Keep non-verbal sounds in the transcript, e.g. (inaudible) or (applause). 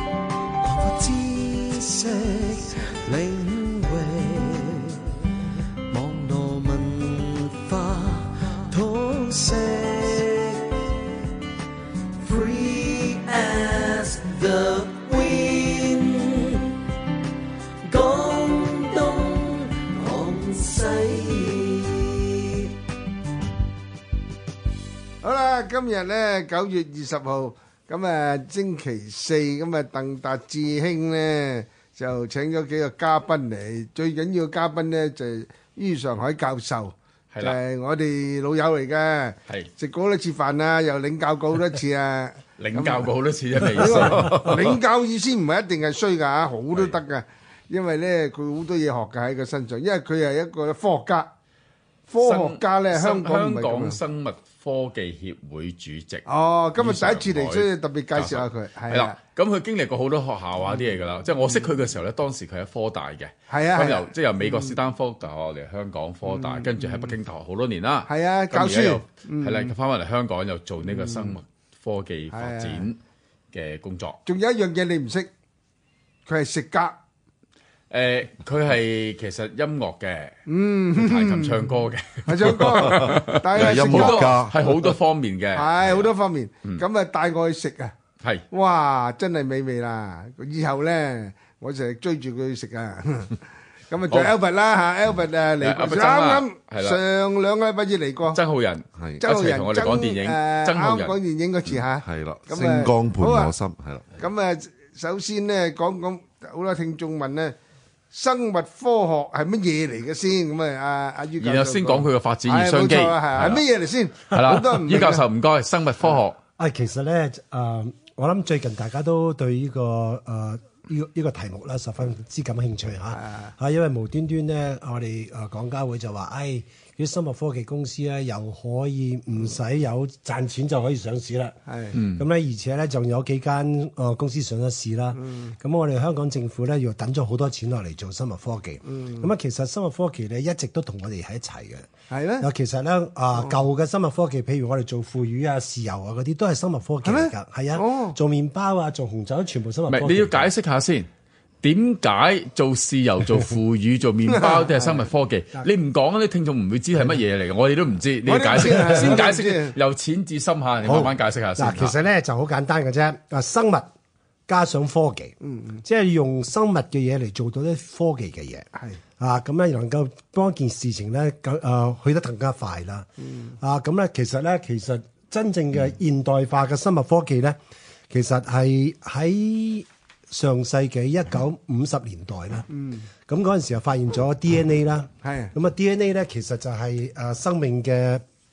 我知識領域，網絡文化通識，free as the wind。講東講西。好啦，今日咧九月二十號，咁啊星期四，咁啊鄧達志興咧就請咗幾個嘉賓嚟，最緊要嘉賓咧就係于上海教授，係就啦係我哋老友嚟嘅，係食過好多次飯啊，又領教過好多次啊。領教過好多次啫，(laughs) 未呢識。個領教意思唔係一定係衰㗎，好都得㗎，因為咧佢好多嘢學㗎喺佢身上，因為佢係一個科學家，科學家咧香生港唔係香咁啊港生物科技協會主席。哦，今日第一次於上嚟，海所以特別介紹下佢，係係啦啊，，嗯咁佢經歷過好多學校啊啲嘢㗎啦，即係我識佢嘅時候咧，當時佢喺科大嘅，係啊咁係啊由即係由美國斯坦福大學嚟香港科大，跟住喺北京大學好多年啦，係啊咁而家教書嗯又係啦，翻返嚟香港又做呢個生物科技發啊展嘅工作。仲有一樣嘢你唔識，佢係食家， (laughs) 誒，佢係其實音樂嘅，嗯，彈琴唱歌嘅，係唱歌，但係啊又食音樂過好多家係好多方面嘅，係好多方面，咁啊帶我去食啊，係。哇，真係美味啦！以後咧，我成日追住佢去食啊。 (laughs) 咁啊，仲有 Albert 啦嚇，Albert 誒嚟過， Albert 曾啦啱係啱啦上兩個禮拜至嚟過，曾浩仁係一齊同我哋講電曾影，誒曾浩啱講仁電影嗰次嚇。係啦，咁啊星光伴好啊我心係啦，咁啊，首先咧講講好多聽眾問咧，生物科學係乜嘢嚟嘅先？咁啊，阿阿于教授然後先講佢嘅發展與商機，係冇錯啊係係乜嘢嚟先？係好多啦人唔，明嘅于教授唔該，生物科學啊，其實咧，誒、我諗最近大家都對呢、個誒呢、個呢個題目咧十分之感興趣嚇，啊，因為無端端咧，我哋誒港交會就話，誒、哎、啲生物科技公司咧又可以唔使有賺錢就可以上市啦。係咁咧，而且咧仲有幾間誒公司上咗市啦。咁我哋香港政府咧又等咗好多錢落嚟做生物科技。咁啊，其實生物科技咧一直都同我哋喺一齊嘅。係咧啊，其實咧啊，舊嘅生物科技，譬如我哋做腐乳啊、豉油啊嗰啲，都係生物科技嚟㗎。係哦啊，做麵包啊、做紅酒，全部生物唔科技。係你要解釋下先，點解做豉油、做腐乳、做麵包都係生物科 (laughs) 技？你唔講啲聽眾唔會知係乜嘢嚟嘅，我哋都唔知。你要解我哋唔知釋，啊先解我哋唔釋知由淺至深下，你好慢慢解釋下先嗱，。其實咧就好簡單嘅啫，啊生物加上科技，嗯即係用生物嘅嘢嚟做到啲科技嘅嘢，係啊咁咧能夠幫一件事情咧，咁啊去得更加快啦，嗯啊咁咧其實咧其實真正嘅現代化嘅生物科技咧，其實係喺上世紀一九五十年代啦，咁嗰陣時又發現咗 DNA 啦，嗯係咁啊 DNA 咧其實就係誒生命嘅